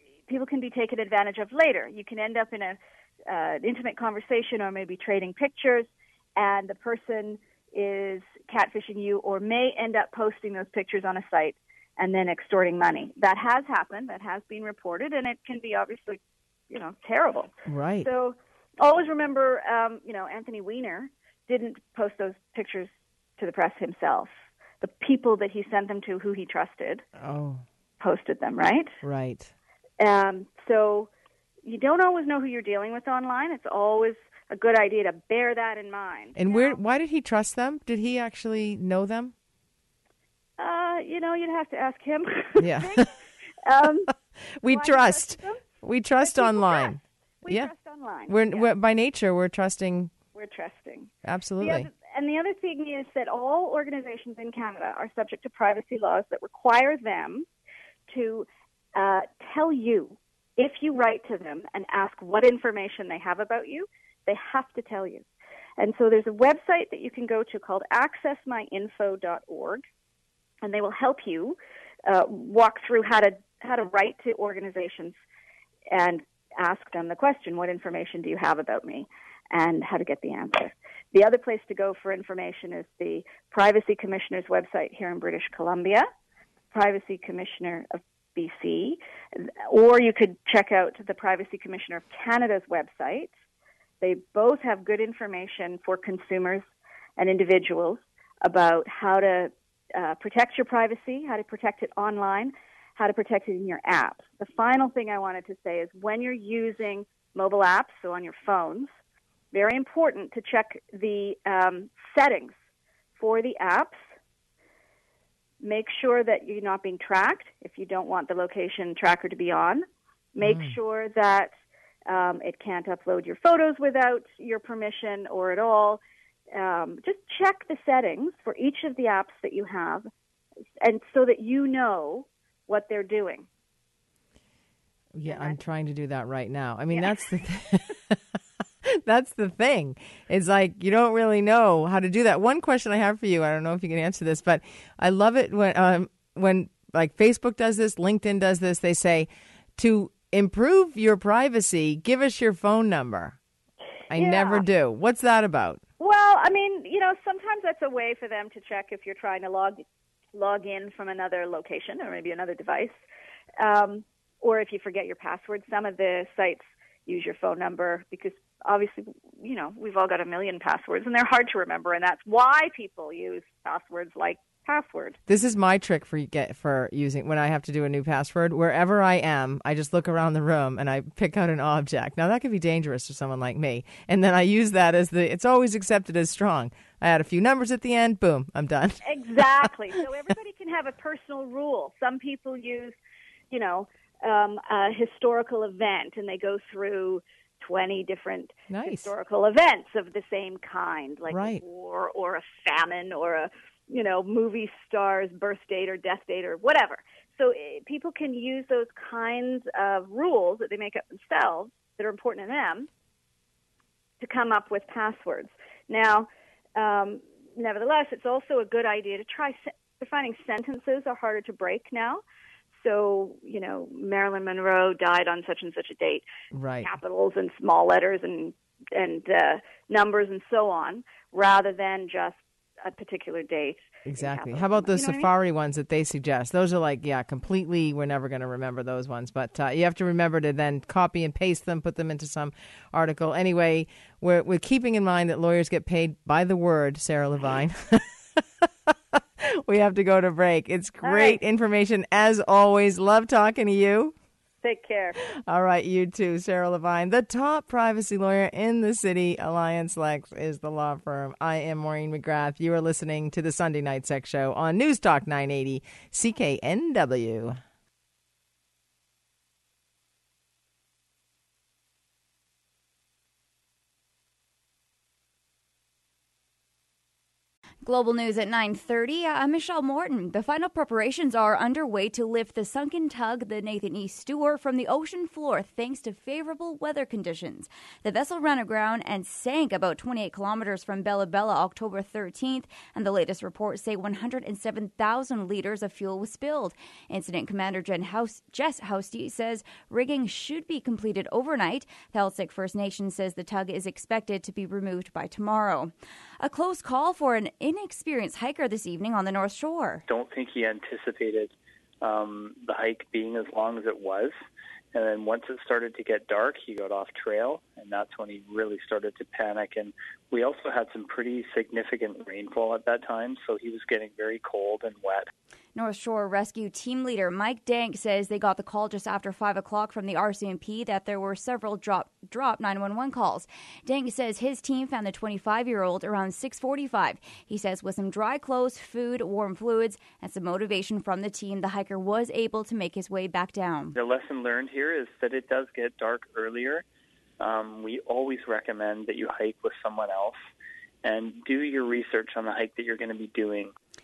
people can be taken advantage of later. You can end up in a uh, intimate conversation or maybe trading pictures, and the person is catfishing you or may end up posting those pictures on a site and then extorting money. That has happened. That has been reported, and it can be obviously, you know, terrible. Right. So always remember, um, you know, Anthony Weiner didn't post those pictures to the press himself. The people that he sent them to, who he trusted, Oh, posted them. Right. right. Um, so you don't always know who you're dealing with online. It's always a good idea to bear that in mind. And where? Why did he trust them? Did he actually know them? Uh, you know, you'd have to ask him. Yeah. um, we trust. trust? We trust online. trust. We yeah. trust online. We're, Yeah. we're by nature we're trusting. We're trusting. Absolutely. The other, and the other thing is that all organizations in Canada are subject to privacy laws that require them to uh, tell you if you write to them and ask what information they have about you, they have to tell you. And so there's a website that you can go to called accessmyinfo.org, and they will help you uh, walk through how to how to write to organizations and ask them the question, what information do you have about me? And how to get the answer. The other place to go for information is the Privacy Commissioner's website here in British Columbia, Privacy Commissioner of Or you could check out the Privacy Commissioner of Canada's website. They both have good information for consumers and individuals about how to uh, protect your privacy, how to protect it online, how to protect it in your apps. The final thing I wanted to say is when you're using mobile apps, so on your phones, very important to check the um, settings for the apps. Make sure that you're not being tracked if you don't want the location tracker to be on. Make Mm. sure that um, it can't upload your photos without your permission or at all. Um, just check the settings for each of the apps that you have, and so that you know what they're doing. Yeah, I'm trying to do that right now. I mean, that's the th- that's the thing. It's like you don't really know how to do that. One question I have for you, I don't know if you can answer this, but I love it when um, when like Facebook does this, LinkedIn does this. They say to improve your privacy, give us your phone number. I Yeah. never do. What's that about? Well, I mean, you know, sometimes that's a way for them to check if you're trying to log log in from another location or maybe another device, um, or if you forget your password. Some of the sites use your phone number because obviously, you know, we've all got a million passwords and they're hard to remember, and that's why people use passwords like password. This is my trick for get for using when I have to do a new password. Wherever I am, I just look around the room and I pick out an object. Now that could be dangerous for someone like me, and then I use that as the. It's always accepted as strong. I add a few numbers at the end. Boom, I'm done. Exactly. so everybody can have a personal rule. Some people use, you know, um, a historical event, and they go through 20 different nice. historical events of the same kind, like right. a war or a famine or a you know, movie star's birth date or death date or whatever. So uh, people can use those kinds of rules that they make up themselves that are important to them to come up with passwords. Now, um, nevertheless, it's also a good idea to try se- defining sentences are harder to break now. So, you know, Marilyn Monroe died on such and such a date. Right. Capitals and small letters and and uh, numbers and so on, rather than just a particular date. Exactly. How about those you know safari I mean? ones that they suggest? Those are like, yeah, completely. We're never going to remember those ones, but uh, you have to remember to then copy and paste them, put them into some article. Anyway, we're we're keeping in mind that lawyers get paid by the word. Sarah Levine. we have to go to break. It's great right. information as always. Love talking to you. Take care. All right, you too, Sarah Levine, the top privacy lawyer in the city. Alliance Lex is the law firm. I am Maureen McGrath. You are listening to the Sunday Night Sex Show on News Talk 980 CKNW. Global news at 9:30. Uh, I'm Michelle Morton. The final preparations are underway to lift the sunken tug, the Nathan E. Stewart, from the ocean floor thanks to favorable weather conditions. The vessel ran aground and sank about 28 kilometers from Bella Bella October 13th, and the latest reports say 107,000 liters of fuel was spilled. Incident Commander Jen House, Jess Housty says rigging should be completed overnight. The Heiltsuk First Nation says the tug is expected to be removed by tomorrow. A close call for an inexperienced hiker this evening on the North Shore. Don't think he anticipated um, the hike being as long as it was. And then once it started to get dark, he got off trail, and that's when he really started to panic. And we also had some pretty significant rainfall at that time, so he was getting very cold and wet. North Shore Rescue Team Leader Mike Danks says they got the call just after 5 o'clock from the RCMP that there were several drop, drop 911 calls. Danks says his team found the 25-year-old around 645. He says with some dry clothes, food, warm fluids, and some motivation from the team, the hiker was able to make his way back down. The lesson learned here is that it does get dark earlier. Um, we always recommend that you hike with someone else and do your research on the hike that you're going to be doing.